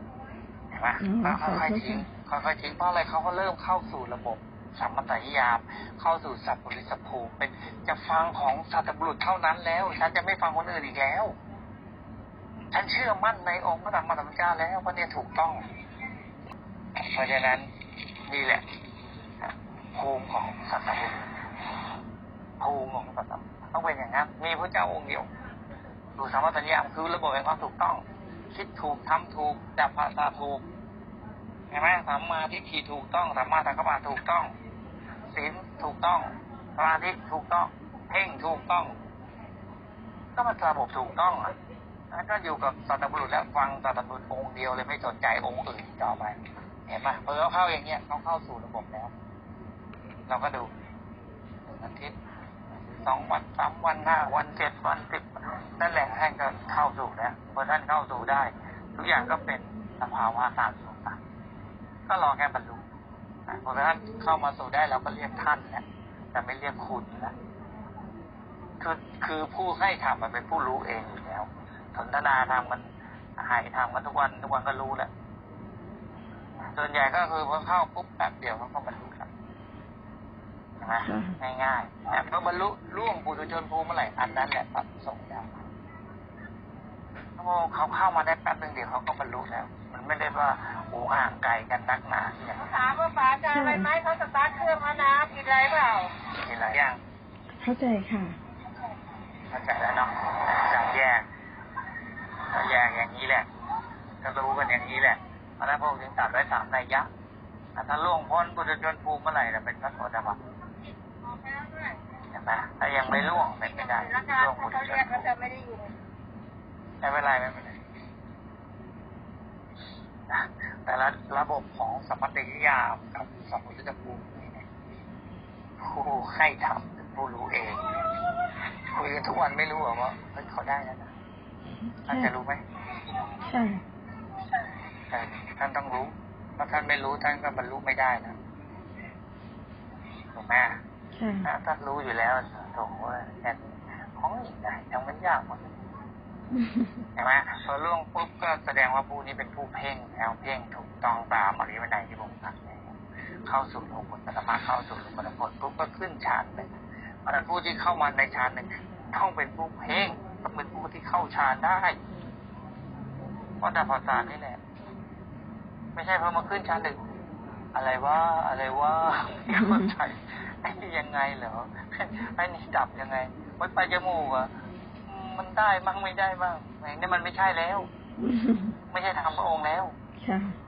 เห็นไหมอืมค่อยๆทิ้งค่อยๆทิ้งเพราะอะไรเขาก็เริ่มเข้าสู่ระบบสัมมตยิยามเข้าสู่สัพพุริสภูมิเป็นจะฟังของสัตบุรุษเท่านั้นแล้วฉันจะไม่ฟังคนอื่นอีกแล้ว ฉันเชื่อมั่นในองค์พระธรรมสัมพุทธเจ้าแล้วว่าเนี่ยถูกต้องเพราะฉะนั้นนี่แหละ ภูมิของสัตบุรุษภูมิของสัตบุรุษต้องเป็นอย่างนั้น มีพระเจ้าองค์เดียวดูสัมมาสัญญาคือระบบแห่งความถูกต้อง คิดถูกทำถูกจับภาษาถูกเห็นไหมสัมมาทิฏฐิถูกต้องสัมมาสังกัปปะถูกต้องศีลถูกต้องสมาธิถูกต้องเพ่งถูกต้อง ก็มันระบบถูกต้องอะแล้วก็อยู่กับสัตบุรุษแล้วฟังสัตบุรุษองค์เดียวเลยไม่สนใจองค์อื่นต่อไป เห็นไหมพอเขาเข้าอย่างเงี้ยเขาเข้าสู่ระบบแล้ว เราก็ดูหนึ่งอาทิตย์สองวันสามวันห้าวันเจ็ดวันสิบนั่นแหละท่านก็เข้าสู่แล้วพอท่านเข้าสู่ได้ ทุกอย่างก็เป็นสภาวะตามสมตัก็รอแค่บรรลุเพราะฉะนั้นเข้ามาสู่ได้เราก็เรียกท่านแหละแต่ไม่เรียกคุณนะคือคือผู้ให้ทำมันเป็นผู้รู้เองอยู่แล้วสนทนาทำมันหายทำกันทุกวันทุกวันก็รู้แหละส่วนใหญ่ก็คือพอเข้าปุ๊บแป๊บเดียวเขาก็บรรลุ แล้วใช่ไหมค่ะง่ายๆแต่พอบรรลุล่วงปุถุชนภูมิเมื่อไหร่อันนั้นแหละปับส่งดาวโอ้เขาเข้ามาได้แป๊บนึงเดียวเขาก็บรรลุแล้ว มันไม่ได้ว่าโอ้ห่างไกลกันนักหนาอย่างถามว่าป๋าจะอะไรไหมเขาสตาร์ทเครื่องแล้วนะผิดอะไรเปล่ามีหลายอย่างเข้าใจค่ะ เข้าใจแล้วเนาะจับแยกถ้าแยกอย่างนี้แหละก็รู้กันอย่างนี้แหละเพราะฉะนั้นพระองค์จึงตรัดไว้สามนัยยะอะถ้าล่วงพ้นปุถุชนภูมิเมื่อไหร่จะเป็นพระโสดาบัน เห็นไหมถ้ายังไม่ล่วงเป็นไม่ได้แล้วการล่วงปุเขาถุชเรีนยกภูก็มิจะไม่ได้ยินไม่เป็นไรไม่เป็นไรนะแต่ละระบบของสมมติยากับสมมติภูมินี่เนี่ยผู้ให้ทำเป็นผู้รู้เองคุยกันทุกวันไม่รู้เหรอว่าเฮ้ยเขาได้แล้วนะท่านจะรู้ไหมใช่ใช่ท่านต้องรู้ถ้าท่านไม่รู้ท่านก็บรรลุไม่ได้นะถูกไหมใช่ถ้า ท่านรู้อยู่แล้วโถ่ว่าแค่ของอีกได้ยังมันยากหมดใช่ไหมพอล่วงปุ๊บก็แสดงว่าผู้นี้เป็นผู้เพ่งแล้วเพ่งถูกต้องตามอริยวินัยที่ผมสั่งแล้วเข้าสู่โลกุตตรมรรคเข้าสู่โลกุตตรผลปุ๊บก็ขึ้นฌานไปเพราะฉะนั้นผู้ที่เข้ามาในฌานหนึ่งต้องเป็นผู้เพ่งต้องเป็นผู้ที่เข้าฌานได้เพราะดาภาษานี่แหละไม่ใช่พอมาขึ้นชั้นหนึ่งอะไรว่าอะไรว่าไม่เข้าใจไอ้นี่ ยังไงเหรอไอ้นี่ดับยังไงไว้ไปลายจมูกเหรอะมันได้บ้างไม่ได้บ้างไอ้นี่มันไม่ใช่แล้ว ไม่ใช่ทางพระองค์แล้วค่ะ